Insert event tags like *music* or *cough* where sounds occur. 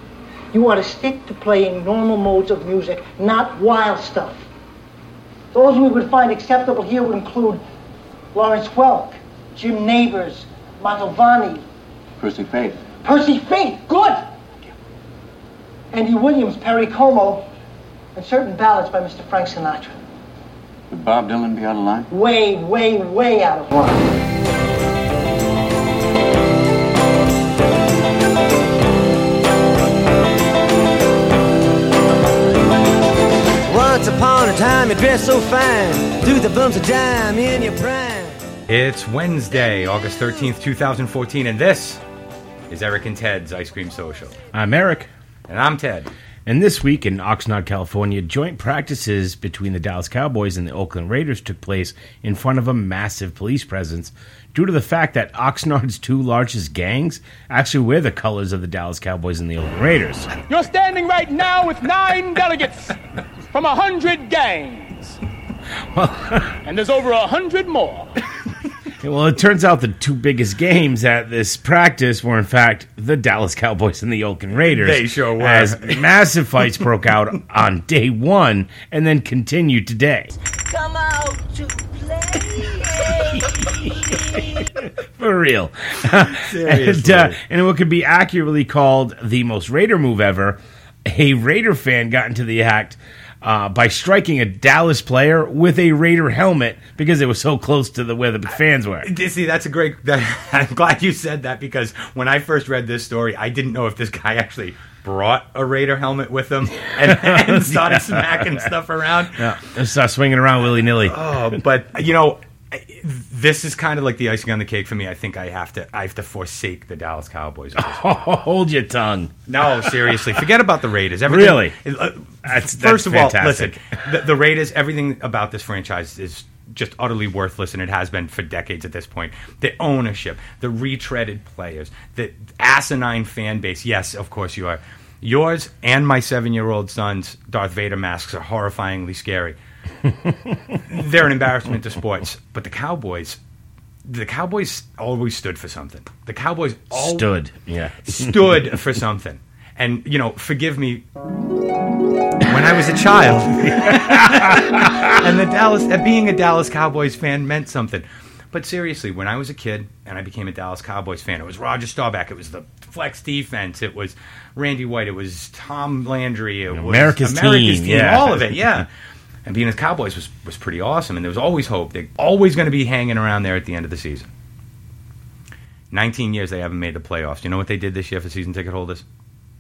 you want to stick to playing normal modes of music, not wild stuff. Those we would find acceptable here would include Lawrence Welk, Jim Neighbors, Mantovani, Percy Faith. Percy Faith, good! Andy Williams, Perry Como, and certain ballads by Mr. Frank Sinatra. Would Bob Dylan be out of line? Way, way, way out of line. Once upon a time, you dressed so fine. Do the bumps of dime in your prime. It's Wednesday, August 13th, 2014, and this is Eric and Ted's Ice Cream Social. I'm Eric, And I'm Ted. and this week in Oxnard, California, joint practices between the Dallas Cowboys and the Oakland Raiders took place in front of a massive police presence due to the fact that Oxnard's two largest gangs actually wear the colors of the Dallas Cowboys and the Oakland Raiders. You're standing right now with nine delegates from a hundred gangs. and there's over a hundred more. Well, it turns out the two biggest games at this practice were, in fact, the Dallas Cowboys and the Oakland Raiders. They sure were. *laughs* As massive fights broke out on day one and then continued today. come out to play. *laughs* For real. and, Seriously. uh, and what could be accurately called the most Raider move ever, a Raider fan got into the act uh, by striking a Dallas player with a Raider helmet because it was so close to the where the fans were. See, that's a great. *laughs* That, I'm glad you said that because when I first read this story, I didn't know if this guy actually brought a Raider helmet with him and, and started smacking stuff around. Just start swinging around willy nilly. Oh, but you know, I- this is kind of like the icing on the cake for me. I think I have to. I have to forsake the Dallas Cowboys. at this point. *laughs* Hold your tongue. No, seriously, forget about the Raiders. Everything, Really? Uh, That's- that's first of fantastic. all, listen, the, the Raiders. Everything about this franchise is just utterly worthless, and it has been for decades at this point. The ownership, the retreaded players, the asinine fan base. Yes, of course you are. Yours and my seven-year-old son's Darth Vader masks are horrifyingly *laughs* scary. They're an embarrassment to sports, but the Cowboys. The Cowboys always stood for something. The Cowboys always Stood. Yeah. stood for something. And you know, forgive me. When I was a child, *laughs* and the Dallas, uh, being a Dallas Cowboys fan meant something. But seriously, when I was a kid and I became a Dallas Cowboys fan, it was Roger Staubach, it was the flex defense, it was Randy White, it was Tom Landry, it was America's team, yeah. all of it, yeah. And being a Cowboys was was pretty awesome, and there was always hope. They're always going to be hanging around there at the end of the season. 19 years they haven't made the playoffs. You know what they did this year for season ticket holders?